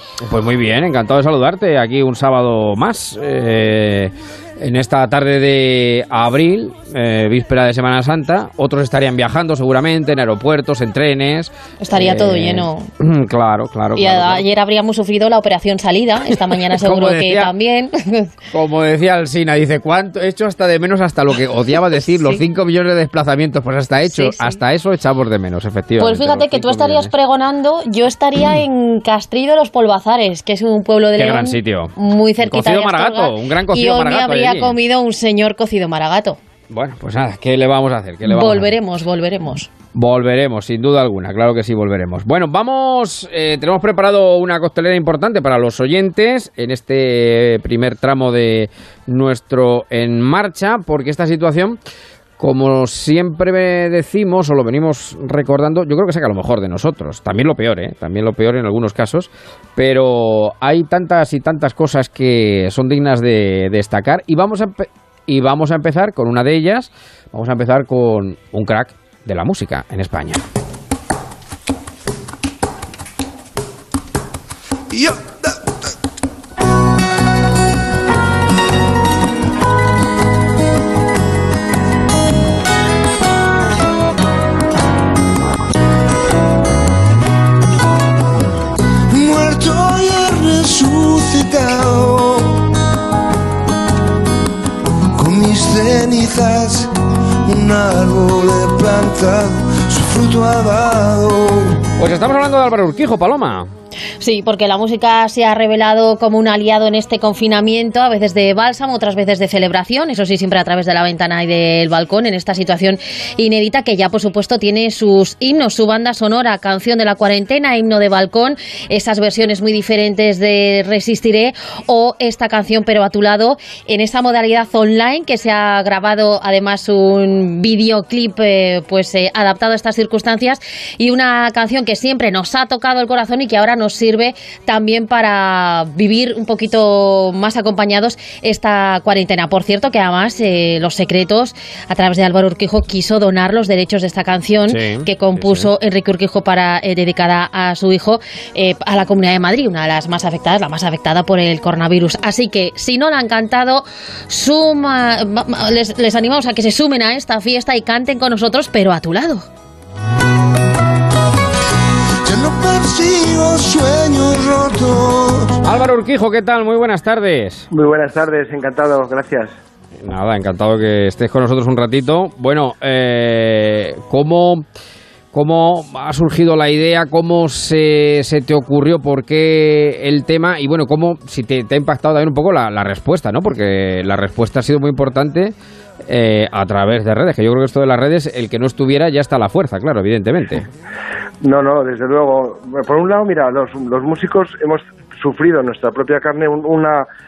Pues muy bien, encantado de saludarte aquí un sábado más. Eh, en esta tarde de abril, eh, víspera de Semana Santa. Otros estarían viajando seguramente en aeropuertos, en trenes. Estaría todo eh, lleno. Claro, claro. Y ayer habríamos sufrido la operación salida, esta mañana seguro que también. como decía Alsina, dice, ¿cuánto? He hecho hasta de menos hasta lo que odiaba decir, los 5 millones de desplazamientos, pues hasta hecho, hasta eso echamos de menos, efectivamente. Pues fíjate que tú estarías pregonando, yo estaría en Castrillo de los Polvazares, que es un pueblo de Qué León. gran sitio. Muy cerquita cocido maragato, un gran cocido maragato. Habría comido un señor cocido maragato. Bueno, pues nada, ¿qué le vamos a hacer? ¿Qué le vamos a hacer? Volveremos, volveremos. Volveremos, sin duda alguna, claro que sí, volveremos. Bueno, vamos, eh, tenemos preparado una costelera importante para los oyentes en este primer tramo de nuestro En Marcha, porque esta situación, como siempre decimos o lo venimos recordando, yo creo que saca lo mejor de nosotros. También lo peor, ¿eh? También lo peor en algunos casos, pero hay tantas y tantas cosas que son dignas de destacar y vamos a, y vamos a empezar con una de ellas, vamos a empezar con un crack de la música en España. Yo, cenizas un árbol he plantado su fruto ha dado Pues estamos hablando de Álvaro Urquijo, Paloma. Sí, porque la música se ha revelado como un aliado en este confinamiento, a veces de bálsamo, otras veces de celebración, eso sí, siempre a través de la ventana y del balcón, en esta situación inédita que ya, por supuesto, tiene sus himnos, su banda sonora, canción de la cuarentena, himno de balcón, esas versiones muy diferentes de Resistiré o esta canción Pero a tu lado, en esa modalidad online que se ha grabado además un videoclip eh, pues eh, adaptado a estas circunstancias y una canción que siempre nos ha tocado el corazón y que ahora nos sirve también para vivir un poquito más acompañados esta cuarentena. Por cierto, que además eh, Los Secretos, a través de Álvaro Urquijo, quiso donar los derechos de esta canción Sí, que compuso Enrique Urquijo para eh, dedicada a su hijo eh, a la Comunidad de Madrid, una de las más afectadas, la más afectada por el coronavirus. Así que si no la han cantado, suma, ma- ma- les, les animamos a que se sumen a esta fiesta y canten con nosotros, pero a tu lado. Ya no persigo sueños rotos Álvaro Urquijo, ¿qué tal? Muy buenas tardes. Muy buenas tardes, encantado, gracias. Nada, encantado que estés con nosotros un ratito. Bueno, eh, ¿cómo, ¿cómo ha surgido la idea? ¿Cómo se, se te ocurrió? ¿Por qué el tema? Y bueno, ¿cómo, si te, te ha impactado también un poco la, la respuesta, ¿no? Porque la respuesta ha sido muy importante eh, a través de redes, que yo creo que esto de las redes, el que no estuviera ya está a la fuerza, claro, evidentemente. No, no, desde luego. Por un lado, mira, los, los músicos hemos sufrido en nuestra propia carne un- una